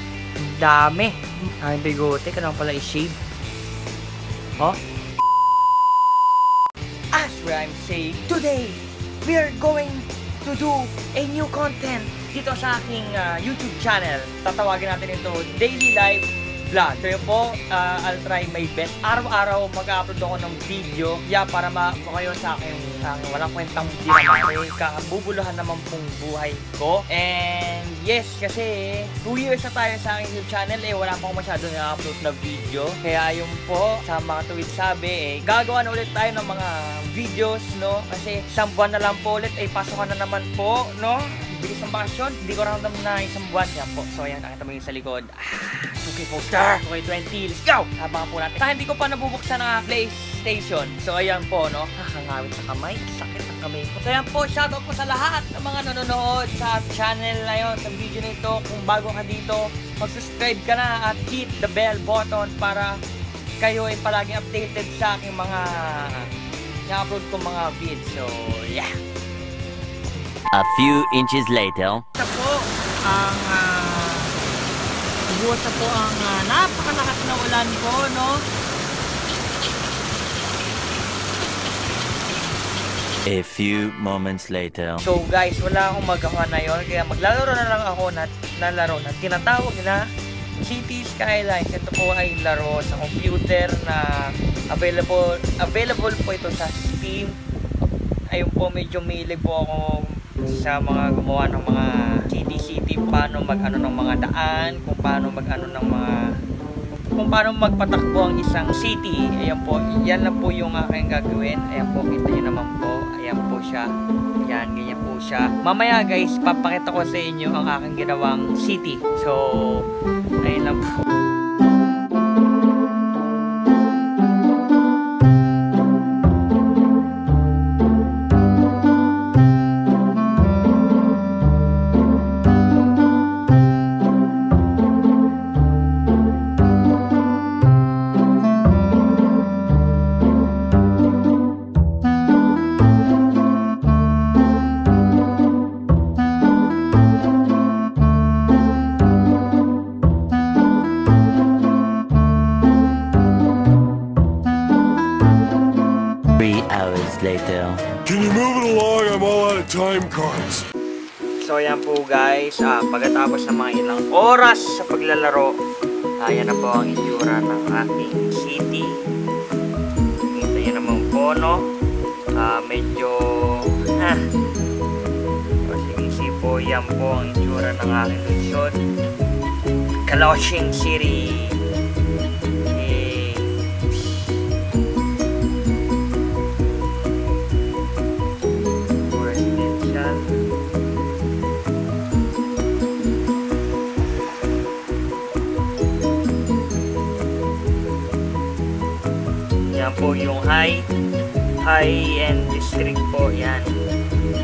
Ang dami. Ay, bigote. Kailangan pala i-shave. Oh? As where I'm saying, today, we are going to do a new content dito sa aking uh, YouTube channel. Tatawagin natin ito Daily Life vlog. Kaya po, uh, I'll try my best. Araw-araw mag-upload ako ng video. Yeah, para ma kayo sa akin, sa walang kwentang dinamay. Kabubuluhan naman pong buhay ko. And yes, kasi 2 years na tayo sa aking YouTube channel. Eh, wala pa akong masyado na-upload na video. Kaya yung po, sa mga tuwid sabi, eh, gagawa na ulit tayo ng mga videos, no? Kasi isang buwan na lang po ulit, eh, pasokan na naman po, no? Bilis ng bakasyon, hindi ko ramdam na isang buwan. Yan po. So, ayan, nakita mo yung sa likod. Ah, okay, poster. Okay, 20. Let's go! Habang po natin. Sa hindi ko pa nabubuksan ang PlayStation. So, ayan po, no? Nakakangawit sa kamay. Sakit ang kamay ko. So, ayan po, shoutout po sa lahat ng mga nanonood sa channel na yun, sa video nito. Kung bago ka dito, mag-subscribe ka na at hit the bell button para kayo ay palaging updated sa aking mga na-upload ko mga videos. So, yeah. A few inches later. Ito po ang uh, po ang uh, napakalakas na ulan po, no? A few moments later. So guys, wala akong magawa na yon kaya maglalaro na lang ako na, na laro na tinatawag na City Skylines. Ito po ay laro sa computer na available available po ito sa Steam. Ayun po, medyo milig po ako sa mga gumawa ng mga city-city paano mag-ano ng mga daan kung paano mag-ano ng mga kung paano magpatakbo ang isang city. Ayan po, yan lang po yung aking gagawin. Ayan po, kita nyo naman po. Ayan po siya. Ayan, ganyan po siya. Mamaya guys, papakita ko sa inyo ang aking ginawang city. So, ayun lang po later. Can you move it along? I'm all out of time cards. So ayan po guys, ah, pagkatapos ng mga ilang oras sa paglalaro, ayan na po ang itsura ng aking city. Kita nyo naman po, no? Ah, medyo, ha, sige po, yan po ang itsura ng aking lungsod. Kaloshing City. Yan po yung high high-end district po. Yan.